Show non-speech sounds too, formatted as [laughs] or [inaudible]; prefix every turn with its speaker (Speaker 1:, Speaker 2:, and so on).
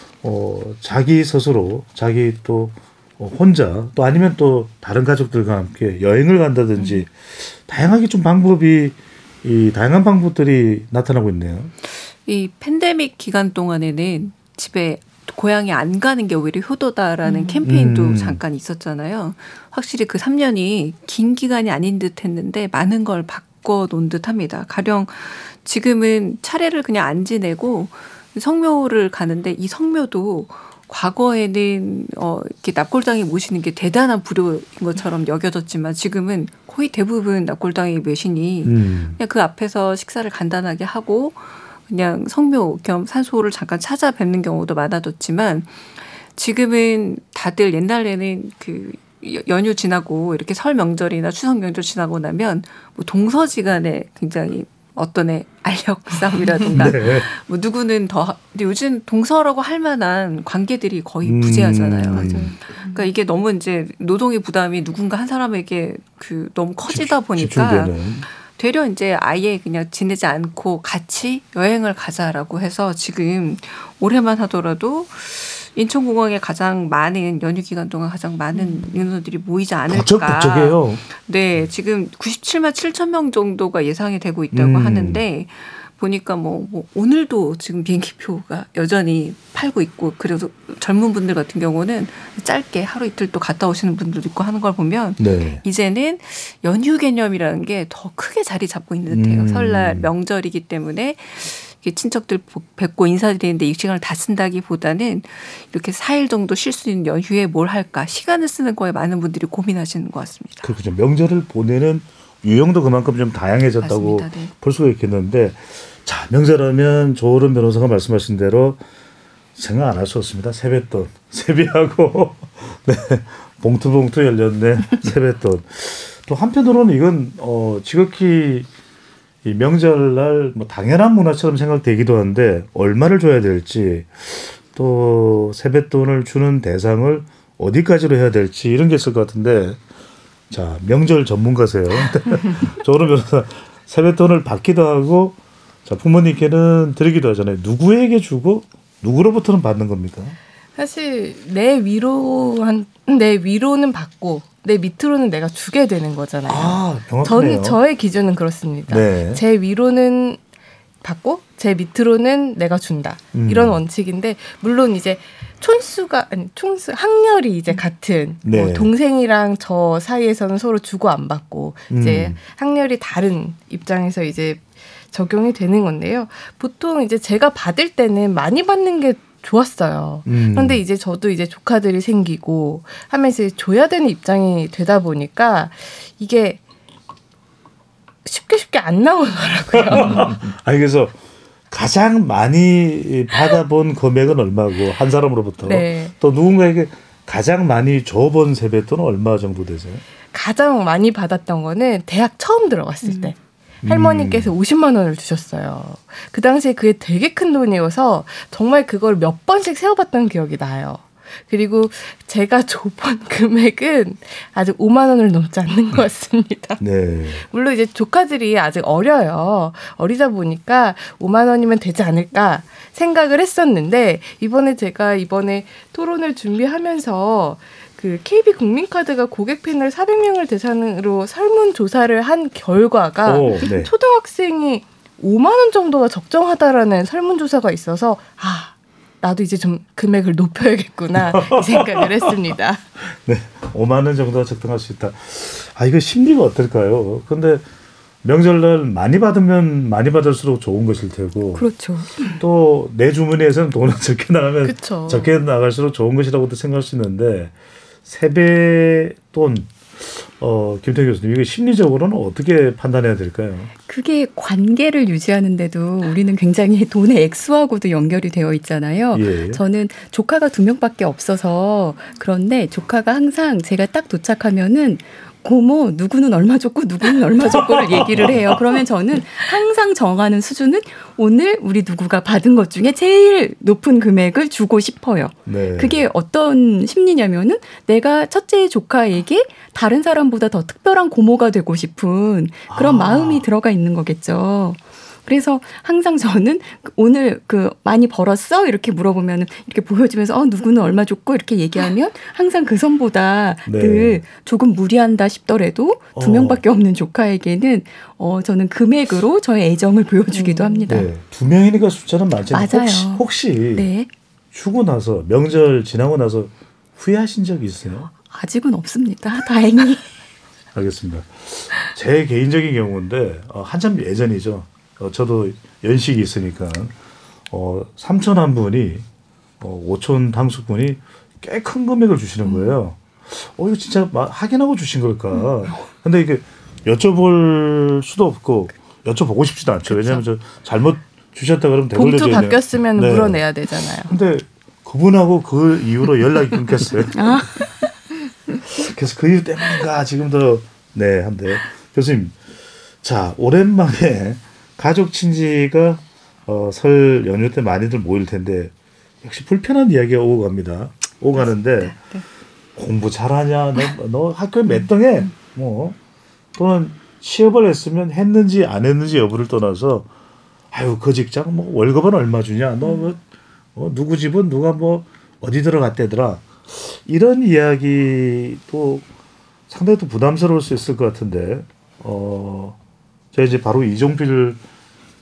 Speaker 1: 어, 자기 스스로 자기 또 어, 혼자 또 아니면 또 다른 가족들과 함께 여행을 간다든지 다양하게 좀 방법이 이 다양한 방법들이 나타나고 있네요.
Speaker 2: 이 팬데믹 기간 동안에는 집에 고향에 안 가는 게 오히려 효도다라는
Speaker 3: 음.
Speaker 2: 캠페인도
Speaker 1: 음.
Speaker 2: 잠깐 있었잖아요. 확실히 그 3년이 긴 기간이 아닌 듯 했는데 많은 걸 바꿔 놓은 듯 합니다. 가령 지금은 차례를 그냥 안 지내고 성묘를 가는데 이 성묘도 과거에는 어 이렇게 납골당이 모시는 게 대단한 불효인 것처럼 여겨졌지만 지금은 거의 대부분 납골당의 매신이
Speaker 1: 음.
Speaker 2: 그냥 그 앞에서 식사를 간단하게 하고 그냥 성묘 겸 산소를 잠깐 찾아뵙는 경우도 많아졌지만 지금은 다들 옛날에는 그 여- 연휴 지나고 이렇게 설 명절이나 추석 명절 지나고 나면 뭐 동서지간에 굉장히 어떤 애 알력 싸움이라든가 [laughs]
Speaker 1: 네.
Speaker 2: 뭐 누구는 더 근데 요즘 동서라고 할 만한 관계들이 거의
Speaker 1: 음.
Speaker 2: 부재하잖아요.
Speaker 1: 맞아요.
Speaker 2: 그러니까 이게 너무 이제 노동의 부담이 누군가 한 사람에게 그 너무 커지다 보니까. 되려 이제 아예 그냥 지내지 않고 같이 여행을 가자라고 해서 지금 올해만 하더라도 인천공항에 가장 많은 연휴 기간 동안 가장 많은 인원들이 모이지 않을까.
Speaker 1: 북적북적해요.
Speaker 2: 네, 지금 97만 7천 명 정도가 예상이 되고 있다고
Speaker 1: 음.
Speaker 2: 하는데 보니까 뭐, 뭐 오늘도 지금 비행기 표가 여전히 팔고 있고 그래도 젊은 분들 같은 경우는 짧게 하루 이틀 또 갔다 오시는 분들도 있고 하는 걸 보면
Speaker 1: 네.
Speaker 2: 이제는 연휴 개념이라는 게 더 크게 자리 잡고 있는 듯해요.
Speaker 1: 음.
Speaker 2: 설날 명절이기 때문에 친척들 뵙고 인사드리는데 이 시간을 다 쓴다기보다는 이렇게 4일 정도 쉴 수 있는 연휴에 뭘 할까 시간을 쓰는 거에 많은 분들이 고민하시는 것 같습니다.
Speaker 1: 그렇죠. 명절을 보내는 유형도 그만큼 좀 다양해졌다고
Speaker 2: 맞습니다. 네.
Speaker 1: 볼 수가 있겠는데 자 명절하면 조은 변호사가 말씀하신 대로 생각 안 할 수 없습니다. 세뱃돈 [laughs] 세비하고 [laughs] 네 봉투봉투 열렸네 [laughs] 세뱃돈 또 한편으로는 이건 어 지극히 이 명절날 뭐 당연한 문화처럼 생각되기도 한데 얼마를 줘야 될지 또 세뱃돈을 주는 대상을 어디까지로 해야 될지 이런 게 있을 것 같은데 자 명절 전문가세요. [laughs] 저런 변호사 세뱃돈을 받기도 하고 자 부모님께는 드리기도 하잖아요. 누구에게 주고 누구로부터는 받는 겁니까?
Speaker 4: 사실 내 위로 한 내 위로는 받고 내 밑으로는 내가 주게 되는 거잖아요.
Speaker 1: 아 명확하네요.
Speaker 4: 전 저의 기준은 그렇습니다.
Speaker 1: 네.
Speaker 4: 제 위로는 받고 제 밑으로는 내가 준다
Speaker 1: 음.
Speaker 4: 이런 원칙인데 물론 이제 촌수가 아니 촌수 학렬이 이제 같은
Speaker 1: 네.
Speaker 4: 뭐 동생이랑 저 사이에서는 서로 주고 안 받고 이제
Speaker 1: 음.
Speaker 4: 학렬이 다른 입장에서 이제 적용이 되는 건데요. 보통 이제 제가 받을 때는 많이 받는 게 좋았어요.
Speaker 1: 음.
Speaker 4: 그런데 이제 저도 이제 조카들이 생기고 하면서 줘야 되는 입장이 되다 보니까 이게 쉽게 쉽게 안 나오더라고요. [laughs]
Speaker 1: 아니 그래서 가장 많이 받아본 금액은 얼마고 한 사람으로부터
Speaker 4: 네.
Speaker 1: 또 누군가에게 가장 많이 줘본 세뱃돈은 얼마 정도 되세요?
Speaker 4: 가장 많이 받았던 거는 대학 처음 들어갔을 때. 할머니께서 50만 원을 주셨어요. 그 당시에 그게 되게 큰 돈이어서 정말 그걸 몇 번씩 세어봤던 기억이 나요. 그리고 제가 [laughs] 줘본 금액은 아직 5만 원을 넘지 않는 것 같습니다.
Speaker 1: 네.
Speaker 4: 물론 이제 조카들이 아직 어려요. 어리다 보니까 5만 원이면 되지 않을까 생각을 했었는데 이번에 제가 이번에 토론을 준비하면서 그 KB 국민카드가 고객 패널 400명을 대상으로 설문 조사를 한 결과가
Speaker 1: 오, 네.
Speaker 4: 초등학생이 5만 원 정도가 적정하다라는 설문 조사가 있어서 아 나도 이제 좀 금액을 높여야겠구나 이 생각을 했습니다. [laughs]
Speaker 1: 네. 5만 원 정도가 적당할 수 있다. 아 이거 심리가 어떨까요? 근데 명절날 많이 받으면 많이 받을수록 좋은 것일 테고
Speaker 3: 그렇죠.
Speaker 1: 또 내 주머니에서는 돈을 [laughs] 적게 나가면
Speaker 4: 그쵸.
Speaker 1: 적게 나갈수록 좋은 것이라고도 생각할 수 있는데 세배돈 어 김태희 교수님 이게 심리적으로는 어떻게 판단해야 될까요?
Speaker 3: 그게 관계를 유지하는데도 우리는 굉장히 [laughs] 돈의 액수하고도 연결이 되어 있잖아요.
Speaker 1: 예.
Speaker 3: 저는 조카가 두 명밖에 없어서 그런데 조카가 항상 제가 딱 도착하면은 고모 누구는 얼마 줬고 누구는 얼마 줬고를 [laughs] 얘기를 해요. 그러면 저는 항상 정하는 수준은 오늘 우리 누구가 받은 것 중에 제일 높은 금액을 주고 싶어요.
Speaker 1: 네.
Speaker 3: 그게 어떤 심리냐면은 내가 첫째 조카에게 다른 사람보다 더 특별한 고모가 되고 싶은 그런
Speaker 1: 아.
Speaker 3: 마음이 들어가 있는 거겠죠. 그래서 항상 저는 오늘 그 많이 벌었어 이렇게 물어보면 이렇게 보여주면서 어 누구는 얼마 줬고 이렇게 얘기하면 항상 그 선보다
Speaker 1: 네.
Speaker 3: 늘 조금 무리한다 싶더라도 두
Speaker 1: 어.
Speaker 3: 명밖에 없는 조카에게는 어 저는 금액으로 저의 애정을 보여주기도 합니다.
Speaker 1: 네. 두 명이니까 숫자는 많지만
Speaker 3: 맞아요.
Speaker 1: 혹시, 혹시
Speaker 3: 네.
Speaker 1: 주고 나서 명절 지나고 나서 후회하신 적이 있어요?
Speaker 3: 아직은 없습니다. [laughs] 다행히.
Speaker 1: 알겠습니다. 제 개인적인 경우인데 어, 한참 예전이죠. 어, 저도 연식이 있으니까 어, 삼촌 한 분이 어, 오촌 당숙분이 꽤 큰 금액을 주시는 거예요. 어 이거 진짜 마- 확인하고 주신 걸까? 근데 이게 여쭤볼 수도 없고 여쭤보고 싶지도 않죠. 왜냐하면 저 잘못 주셨다 그러면
Speaker 4: 봉투
Speaker 1: 되돌려줘야 돼요.
Speaker 4: 바뀌었으면
Speaker 1: 네.
Speaker 4: 물어내야 되잖아요.
Speaker 1: 근데 그분하고 그 이후로 연락이 끊겼어요. [laughs] 그래서 그 이유 때문인가 지금도 네 한데 교수님 자 오랜만에 가족 친지가 어, 설 연휴 때 많이들 모일 텐데 역시 불편한 이야기가 오고 갑니다. 오고 가는데 공부 잘하냐, 너, 너 학교에 몇 등해, 뭐 또는 취업을 했으면 했는지 안 했는지 여부를 떠나서 아유 그 직장 뭐 월급은 얼마 주냐, 너 뭐, 어, 누구 집은 누가 뭐 어디 들어갔대더라 이런 이야기도 상당히 또 부담스러울 수 있을 것 같은데 어 제가 이제 바로 이종필